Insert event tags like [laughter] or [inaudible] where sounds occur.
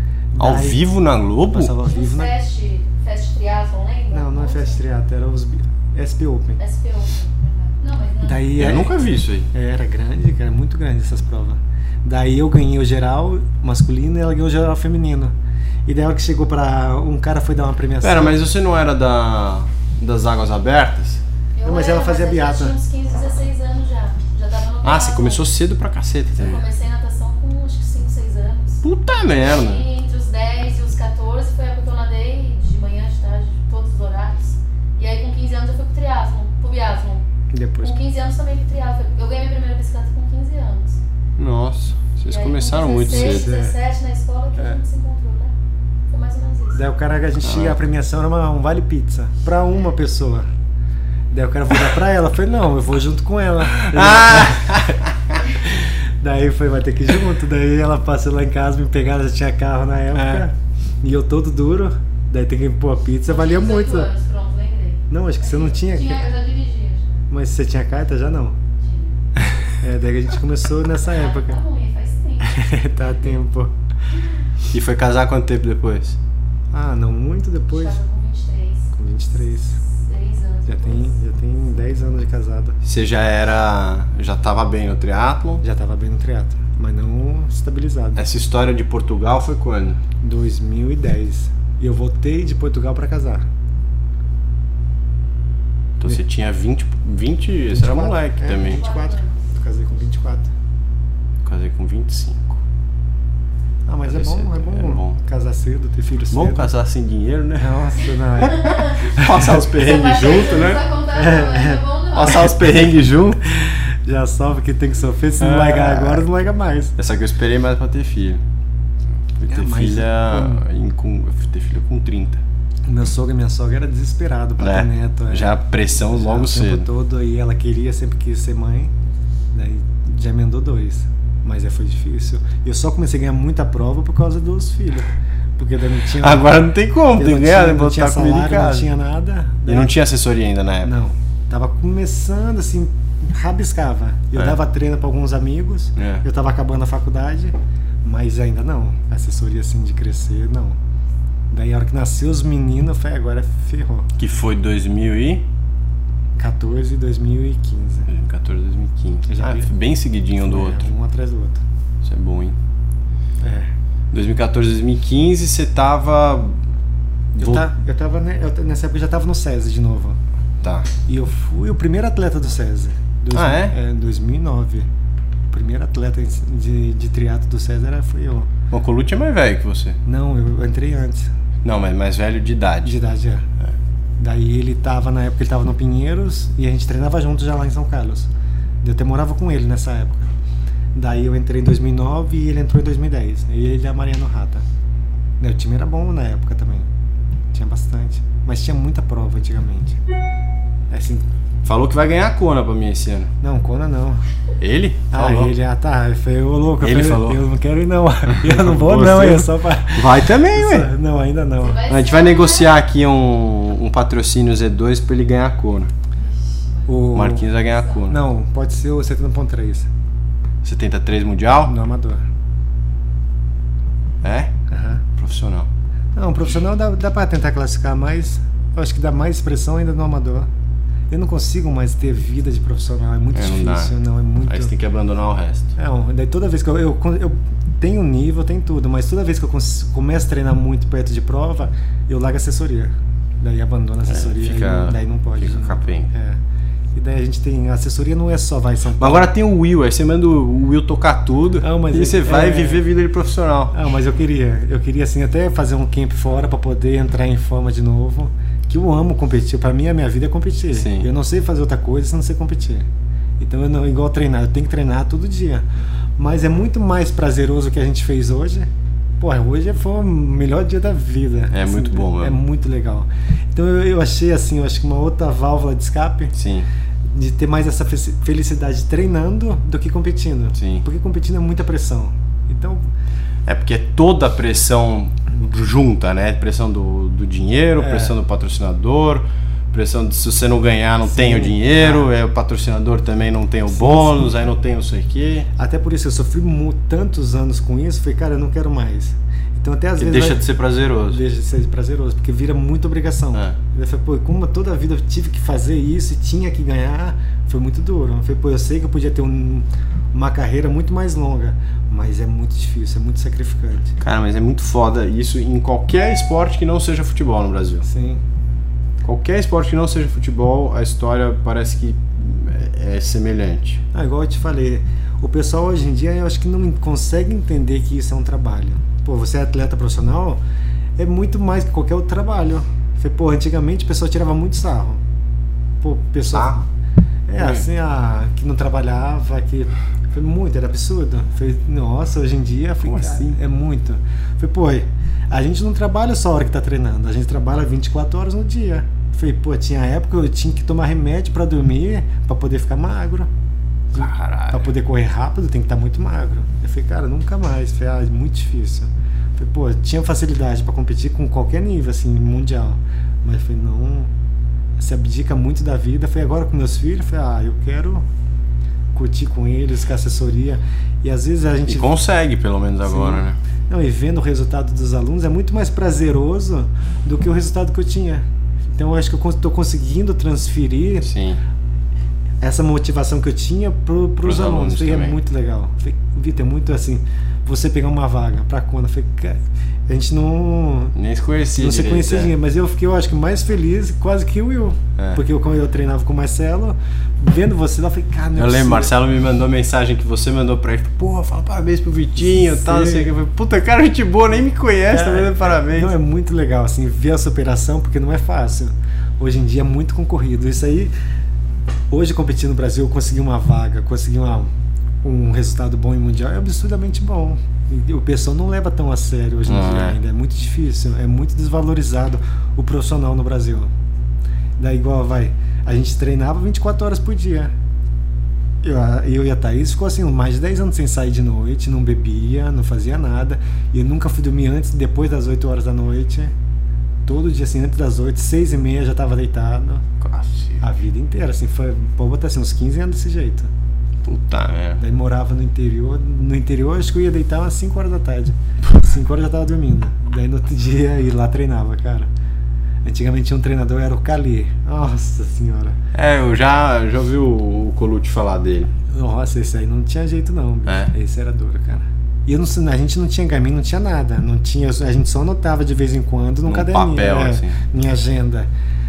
Ao Daí- vivo na Globo? Passava ao Tinha vivo um na. fest, fest triathlon, lembra? Não, não é Fast Triato, era os bi- SP Open. SPO. Não, mas não. Daí Eu é- nunca vi isso aí. Era grande, cara, muito grande essas provas. Daí eu ganhei o geral masculino e ela ganhou o geral feminino. E daí a hora que chegou pra. Um cara foi dar uma premiação. Pera, mas você não era da das águas abertas? Eu Não, mas ela era, fazia eu já biata. tinha uns 15, 16 anos já. Já tava no Ah, triatlon. você começou cedo pra caceta É. Eu também. comecei natação com acho que 5, 6 anos. Puta merda. E entre os 10 e os 14 foi a que eu nadei de manhã, de tarde, de todos os horários. E aí com 15 anos eu fui pro triatlon, pro biatlon. E Depois. Com 15 anos também fui pro triatlon. Eu ganhei minha primeira bicicleta com 15 anos. Nossa, vocês E aí, com começaram muito 16, cedo. [laughs] cedo. 17 na escola que É. a gente se encontrou, né? Foi mais ou menos isso. Daí o cara, a gente. é. A premiação era uma- um vale pizza. Pra uma pessoa. Daí o cara foi dar pra ela. Eu falei, não, eu vou junto [laughs] com ela. Ah! [laughs] Daí foi, vai ter que ir junto. Daí ela passou lá em casa, me pegaram, já tinha carro na É. época. E eu todo duro. Daí tem que pôr a pizza, valia Tinha 18 né? muito. Anos, pronto, lembrei. Não, acho que você não tinha. Tinha, eu já dirigia. já. Mas você tinha carta? Já não. Tinha. É, daí a gente começou nessa época. [laughs] Tá ruim, faz tempo. [laughs] tá a tempo. E foi casar quanto tempo depois? Ah, não muito depois. Tava com 23, Com 23. 6 anos. Já tem, depois. já tem 10 anos de casada. Você já era. já tava bem no triatlon. Já tava bem no triatlo, mas não estabilizado. Essa história de Portugal foi quando? 2010. E eu voltei de Portugal pra casar. Então você tinha 20. 20. Você era 24, moleque é, também. 24. Eu casei com 24. Casei com 25. Ah, mas é Casei bom, cedo, é bom, é bom. casar cedo, ter filho cedo. Vamos casar sem dinheiro, né? [laughs] Nossa, não é. Passar os Você vai perrengues ter junto, tudo né? pra contar, não, mas tá bom, não. Passar os perrengues junto. Já salva que tem que sofrer, se não Ah. largar agora, não larga mais. Essa É, que eu esperei mais pra ter filho. Fui É, ter mas- filha. em- com, eu fui ter filha com 30. Meu sogro e minha sogra era desesperado pra ter neto. é. Já pressão logo o tempo cedo. todo e ela queria, sempre quis ser mãe. Daí já emendou dois. Mas é, foi difícil. Eu só comecei a ganhar muita prova por causa dos filhos. Porque daí não [laughs] tinha. Agora não Ah, [laughs] tem como, tem eu não que tinha, ganhar, né? não tinha botar comida em salário, não casa. tinha nada. né? E não tinha assessoria ainda na época. Não. Tava começando assim, rabiscava. Eu É. dava treino pra alguns amigos, É. eu tava acabando a faculdade, mas ainda não. Assessoria assim de crescer, não. Daí a hora que nasceu os meninos, foi agora ferrou. Que foi 2000 e... 14 2015. 2014, 2015. Eu já ah, vi. foi bem seguidinho um do É, outro. Um atrás do outro. Isso é bom, hein? É. 2014, 2015, você tava. Eu, Vol- tá, eu tava, né, eu, t- nessa época eu já tava no SESI de novo. Tá. E eu fui o primeiro atleta do SESI. Dois- Ah, é? Em 2009. O primeiro atleta em- de, de triato do SESI era, foi eu. O Colucci é mais velho que você. Não, eu entrei antes Não, mas mais velho de idade. de idade. É. Daí ele tava, na época ele tava no Pinheiros e a gente treinava junto já lá em São Carlos. Eu até morava com ele nessa época. Daí eu entrei em 2009 e ele entrou em 2010. E ele e a Mariano Rata. Daí O time era bom na época também. Tinha bastante. Mas tinha muita prova antigamente. Assim, Falou que vai ganhar a Kona pra mim esse ano. não, Kona não. Ele? Ah, Falou. ele, ah tá, eu falei, ô louco, eu Ele falei, falou. eu não quero [laughs] ir não. [laughs] Eu não vou Você? não, eu só pra. Vai também, ué. só- Não, ainda não. Você A gente ser, vai né? negociar aqui um, um patrocínio Z2 pra ele ganhar a Kona. O O Marquinhos vai ganhar a Kona. Não, pode ser o um 70.3, 73 Mundial? no amador. É? Aham. Profissional. Não, um profissional dá, dá pra tentar classificar, mas eu acho que dá mais expressão ainda no amador. Eu não consigo mais ter vida de profissional, é muito É, não dá. difícil, não, é muito. Aí você tem que abandonar o resto. Não, daí toda vez que eu, eu, eu tenho um nível, tenho tudo, mas toda vez que eu cons- começo a treinar muito perto de prova, eu largo a assessoria. Daí abandono a assessoria, É, fica- e daí não pode. fica não. capenga. É. E E daí a gente tem. A assessoria não é só vai em São Mas Paulo. agora tem o Will, aí você manda o Will tocar tudo Ah, mas e é- você vai é. viver vida de profissional. Ah, mas eu queria. Eu queria, assim, até fazer um camp fora pra poder entrar em forma de novo. Que eu amo competir. Pra mim, a minha vida é competir. Sim. Eu não sei fazer outra coisa se eu não sei competir. Então, eu não, igual treinar, eu tenho que treinar todo dia. Mas é muito mais prazeroso o que a gente fez hoje. Porra, hoje é, foi o melhor dia da vida. É muito bom mesmo. É muito legal. Então, eu, eu achei, assim, eu acho que uma outra válvula de escape Sim, de ter mais essa fe- felicidade treinando do que competindo. Sim. Porque competindo é muita pressão. Então, é porque é toda a pressão junta, né? Pressão do, do dinheiro, É. pressão do patrocinador, pressão de se você não ganhar não Sim. tem o dinheiro, é, o patrocinador também não tem o bônus, aí não tem não sei o quê. Até por isso eu sofri mu- tantos anos com isso, falei, cara, eu não quero mais. Então até às Que vezes deixa vai- de ser prazeroso. deixa de ser prazeroso, porque vira muita obrigação. É. Eu falei, pô, como toda a vida eu tive que fazer isso e tinha que ganhar, foi muito duro. Eu falei, pô, eu sei que eu podia ter um- uma carreira muito mais longa, mas é muito difícil, é muito sacrificante. Cara, mas é muito foda isso em qualquer esporte que não seja futebol no Brasil. Sim. Qualquer esporte que não seja futebol, a história parece que é é semelhante. Ah, igual eu te falei, o pessoal hoje em dia eu acho que não consegue entender que isso é um trabalho. Pô, você é atleta profissional, é muito mais que qualquer outro trabalho. Falei, Pô, antigamente o pessoal tirava muito sarro. Pô, o pessoal. Sarro? É, Hum. assim, ah, que não trabalhava, que. Foi muito, era absurdo. Falei, nossa, hoje em dia falei, Como cara, assim? é muito. Falei, pô, a gente não trabalha só a hora que tá treinando, a gente trabalha 24 horas no dia. Falei, pô, tinha época que eu tinha que tomar remédio pra dormir, pra poder ficar magro. Pra Caralho. poder correr rápido, tem que estar muito magro. Eu falei, cara, nunca mais. Falei, ah, é muito difícil. Falei, pô, eu tinha facilidade pra competir com qualquer nível, assim, mundial. Mas eu falei, não. Se abdica muito da vida. Falei, agora com meus filhos, falei, ah, eu quero curtir com eles, com a assessoria. E às vezes a gente. E consegue, pelo menos agora, né? Não, e vendo o resultado dos alunos é muito mais prazeroso do que o resultado que eu tinha. Então eu acho que eu cons- tô conseguindo transferir Sim. essa motivação que eu tinha pro, pros Pros alunos alunos. Falei, é também. muito legal. Falei, Vitor, é muito assim, você pegar uma vaga pra quando? Eu Falei, cara, a gente não. Nem se conhecia. Não se direito, conhecia, é. ninguém, mas eu fiquei, eu acho que mais feliz, quase que o Will. É. Porque eu, quando eu treinava com o Marcelo, vendo você lá, eu falei, cara, não é Eu lembro, possível. Marcelo me mandou mensagem que você mandou pra ele. Porra, fala parabéns pro Vitinho e tal, não sei o que. Eu falei, Puta, cara, gente boa, nem me conhece, tá mandando parabéns. Não, é muito legal, assim, ver a superação, porque não é fácil. Hoje em dia é muito concorrido. Isso aí, hoje competir no Brasil, conseguir uma vaga, conseguir uma- um resultado bom em Mundial é absurdamente bom. E o pessoal não leva tão a sério hoje em Não, dia é. ainda. É muito difícil, é muito desvalorizado o profissional no Brasil. Daí igual, vai, a gente treinava 24 horas por dia. Eu, a- eu e a Thaís ficou assim, mais de 10 anos sem sair de noite, não bebia, não fazia nada. E eu nunca fui dormir antes, depois das 8 horas da noite. Todo dia, assim, antes das 8, 6 e meia já tava deitado. Cacete. A vida inteira, assim, foi, pode botar assim, uns 15 anos desse jeito. Puta merda. Daí morava no interior, no interior acho que eu ia deitar umas 5 horas [laughs] da tarde. 5 horas já tava dormindo. Daí no outro [laughs] dia ia lá treinava, cara. Antigamente tinha um treinador, era o Cali. Nossa senhora. É, eu já, já ouvi o, o Colucci falar dele. Nossa, esse aí não tinha jeito não, bicho. É? Esse era duro, cara. E eu não sei- a gente não tinha caminho, não tinha nada. Não tinha, a gente só anotava de vez em quando num, Num caderninho. papel, é, assim. Em agenda.